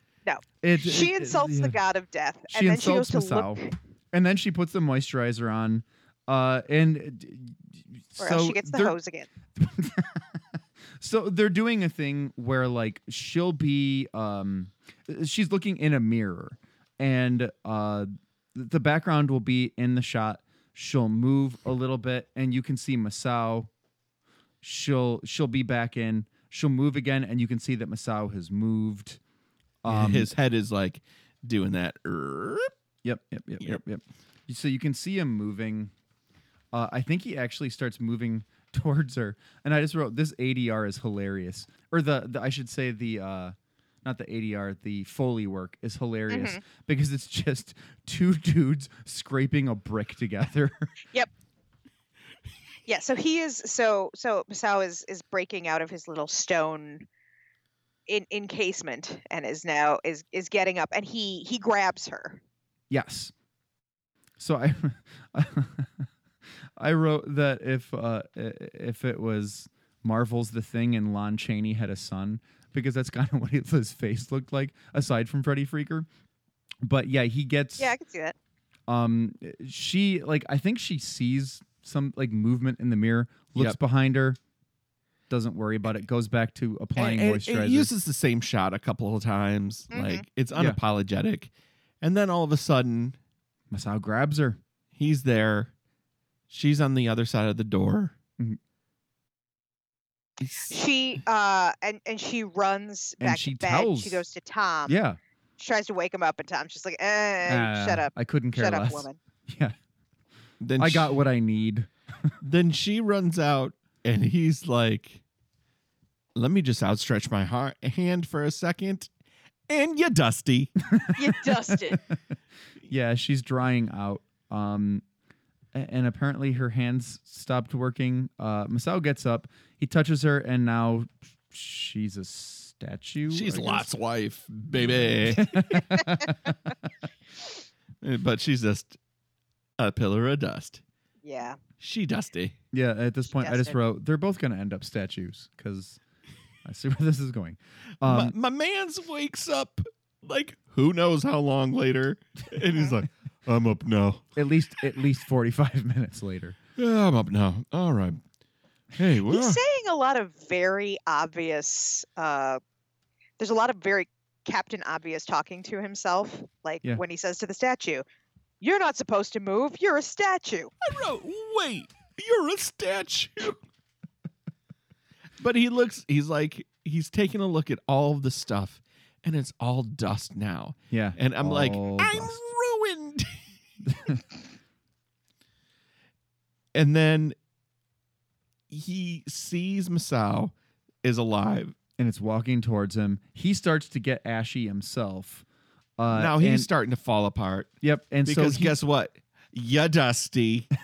It, She it- it- insults yeah. the god of death, She and then she goes insults to look. Masao, and then she puts the moisturizer on, uh, and uh, d- d- Or so else she gets the they're- hose again. So they're doing a thing where like she'll be um she's looking in a mirror and uh the background will be in the shot. She'll move a little bit and you can see Masao. She'll she'll be back in. She'll move again and you can see that Masao has moved. Um His head is like doing that. "Erp." Yep, yep, yep, Yep. yep, yep. So you can see him moving. Uh, I think he actually starts moving towards her, and I just wrote this ADR is hilarious, or the, the I should say the uh, not the ADR, the Foley work is hilarious because it's just two dudes scraping a brick together. Yeah, so he is so so Masao is is breaking out of his little stone in encasement and is now is is getting up and he he grabs her. yes. So I, I wrote that if uh, i- if it was Marvel's The Thing and Lon Chaney had a son because that's kind of what his face looked like aside from Freddy Freaker. But yeah, he gets Yeah, I can see that. um she like I think she sees some like movement in the mirror, looks Yep. behind her, doesn't worry about it, goes back to applying And- and moisturizer. It uses the same shot a couple of times. Mhm. Like it's Yeah. unapologetic. And then all of a sudden, Masao grabs her. he's there. She's on the other side of the door. Mhm. It's- She uh and and she runs And back she to bed. tells- She goes to Tom. yeah. She tries to wake him up and Tom's just like, eh, shut Uh, up. I couldn't care Shut less. up, woman. Yeah. Then I she- got what I need. Then she runs out and he's like, let me just outstretch my har- hand for a second. And you dusty. You dusted. Yeah, she's drying out. Um, a- and apparently her hands stopped working. Uh, Masao gets up. He touches her, and now she's a statue. She's I guess? Lot's Eh. wife, baby. but she's just a pillar of dust. yeah. She dusty. Yeah. At this She point, I just doesn't. wrote they're both gonna end up statues because I see where this is going. My- Um, my, man's wakes up like who knows how long later, and he's like, "I'm up now. at least at least forty five minutes later. Yeah, I'm up now. All right. Hey, He's well, saying a lot of very obvious. Uh, there's a lot of very Captain Obvious talking to himself, like Yeah. when he says to the statue, "You're not supposed to move. You're a statue." I wrote, wait, you're a statue." but he looks. He's like he's taking a look at all of the stuff, and it's all dust now. Yeah. And I'm like, All I'm dust. ruined. and then he sees Masao is alive. and it's walking towards him. He starts to get ashy himself. Uh, now he's and- starting to fall apart Yep. And because so he- guess what? Ya dusty.